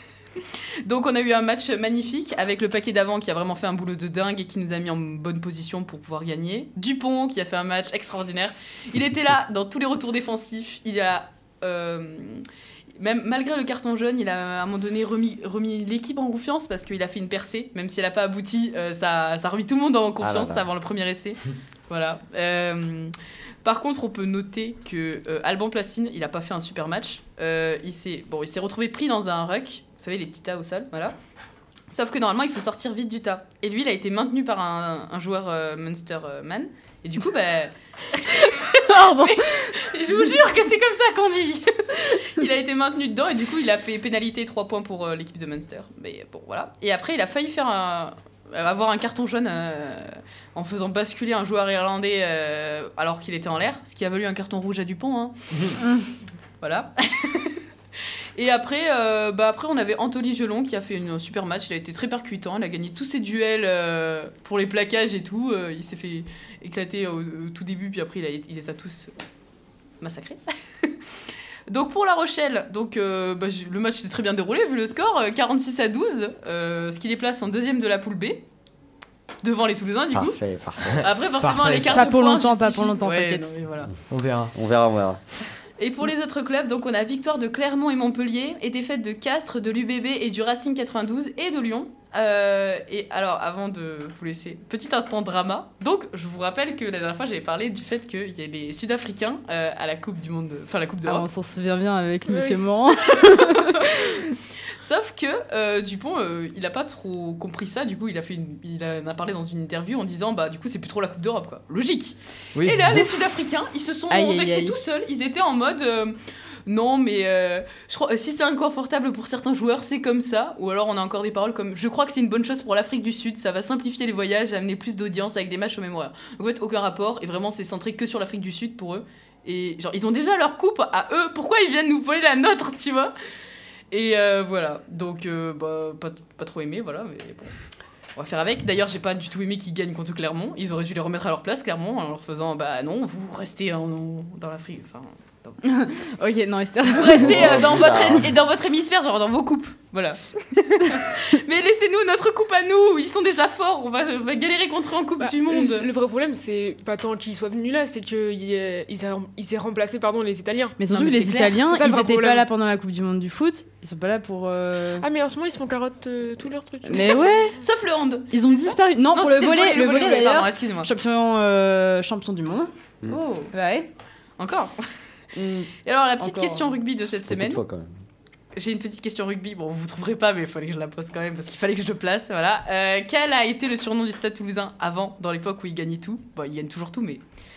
Donc on a eu un match magnifique avec le paquet d'avant qui a vraiment fait un boulot de dingue et qui nous a mis en bonne position pour pouvoir gagner. Dupont qui a fait un match extraordinaire. Il était là dans tous les retours défensifs. Il a euh, même malgré le carton jaune, il a à un moment donné remis, remis l'équipe en confiance parce qu'il a fait une percée. Même si elle n'a pas abouti, euh, ça, ça a remis tout le monde en confiance Ah là. avant le premier essai. voilà. Euh, par contre, on peut noter que euh, Alban Placine, il n'a pas fait un super match. Euh, il s'est bon, il s'est retrouvé pris dans un ruck. Vous savez, les petits tas au sol, voilà. Sauf que normalement, il faut sortir vite du tas. Et lui, il a été maintenu par un, un joueur euh, Munster euh, Man. Et du coup, bah, je vous jure que c'est comme ça qu'on dit. il a été maintenu dedans et du coup, il a fait pénalité 3 points pour euh, l'équipe de Munster. Mais bon, voilà. Et après, il a failli faire un- euh, avoir un carton jaune euh, en faisant basculer un joueur irlandais euh, alors qu'il était en l'air, ce qui a valu un carton rouge à Dupont. hein. voilà. Et après, euh, bah après, on avait Anthony Gelon qui a fait une- un super match. Il a été très percutant. Il a gagné tous ses duels euh, pour les plaquages et tout. Euh, il s'est fait éclater au, au tout début, puis après, il, a- il les a tous euh, massacrés. donc pour La Rochelle, donc, euh, bah, je- le match s'est très bien déroulé vu le score euh, 46 à 12, euh, ce qui les place en deuxième de la poule B, devant les Toulousains du Ah. coup. Parfait, parfait. Après, forcément, Parfait. l'écart Pas de pour points longtemps, pas justifie- pour longtemps, Ouais, t'inquiète. non, mais voilà. On verra. On verra, on verra. Et pour les autres clubs, donc on a victoire de Clermont et Montpellier, et défaite de Castres, de l'UBB et du Racing 92 et de Lyon. Euh, et alors, avant de vous laisser, petit instant drama. Donc, je vous rappelle que la dernière fois, j'avais parlé du fait qu'il y a les Sud-Africains euh, à la Coupe du Monde, enfin la Coupe Ah, on d'Europe. s'en souvient bien avec Oui. Monsieur Morand. Sauf que euh, Dupont, euh, il a pas trop compris ça. Du coup, il a fait, une- il en a parlé dans une interview en disant, bah du coup, c'est plus trop la Coupe d'Europe, quoi. Logique. Oui. Et là, les Sud-Africains, ils se sont Aïe, aïe, vexés aïe. tout seuls. Ils étaient en mode euh, non, mais euh, je crois, euh, si c'est inconfortable pour certains joueurs, c'est comme ça. Ou alors, on a encore des paroles comme je crois que c'est une bonne chose pour l'Afrique du Sud, ça va simplifier les voyages, amener plus d'audience avec des matchs au même horaire. Donc, en fait, aucun rapport. Et vraiment, c'est centré que sur l'Afrique du Sud pour eux. Et genre, ils ont déjà leur coupe à eux. Pourquoi ils viennent nous voler la nôtre, tu vois Et euh, voilà. Donc, euh, bah, pas, pas trop aimé, voilà. Mais bon. On va faire avec. D'ailleurs, j'ai pas du tout aimé qu'ils gagnent contre Clermont. Ils auraient dû les remettre à leur place, Clermont, en leur faisant Bah non, vous restez en- en- dans l'Afrique. Enfin, ok, non, Esther. vous restez euh, Oh, dans, bizarre. votre, hé- et dans votre hémisphère, genre dans vos coupes. Voilà. Mais laissez-nous notre coupe à nous. Ils sont déjà forts. On va, on va galérer contre eux en Coupe Bah, du Monde. Le, le vrai problème, c'est pas tant qu'ils soient venus là, c'est qu'ils aient remplacé pardon, les Italiens. Mais Non, surtout, mais les c'est clair. Italiens, C'est ça le ils vrai étaient pas problème. là pendant la Coupe du Monde du foot. Ils sont pas là pour. euh, Ah, mais en ce moment, ils se font carotte euh, tous leurs trucs. Mais ouais, Sauf le hand. ils ont disparu. Non, Non, pour le c'était volet, le volet pardon, d'ailleurs. excusez-moi. Champion, euh, champion du monde. Oh, Ouais. encore. Mm. Et alors, la petite Encore. question rugby de cette Beaucoup semaine. de fois, quand même. J'ai une petite question rugby. Bon, vous trouverez pas, mais il fallait que je la pose quand même parce qu'il fallait que je le place. Voilà. Euh, quel a été le surnom du Stade Toulousain avant, dans l'époque où il gagnait tout Bon, il gagne toujours tout, mais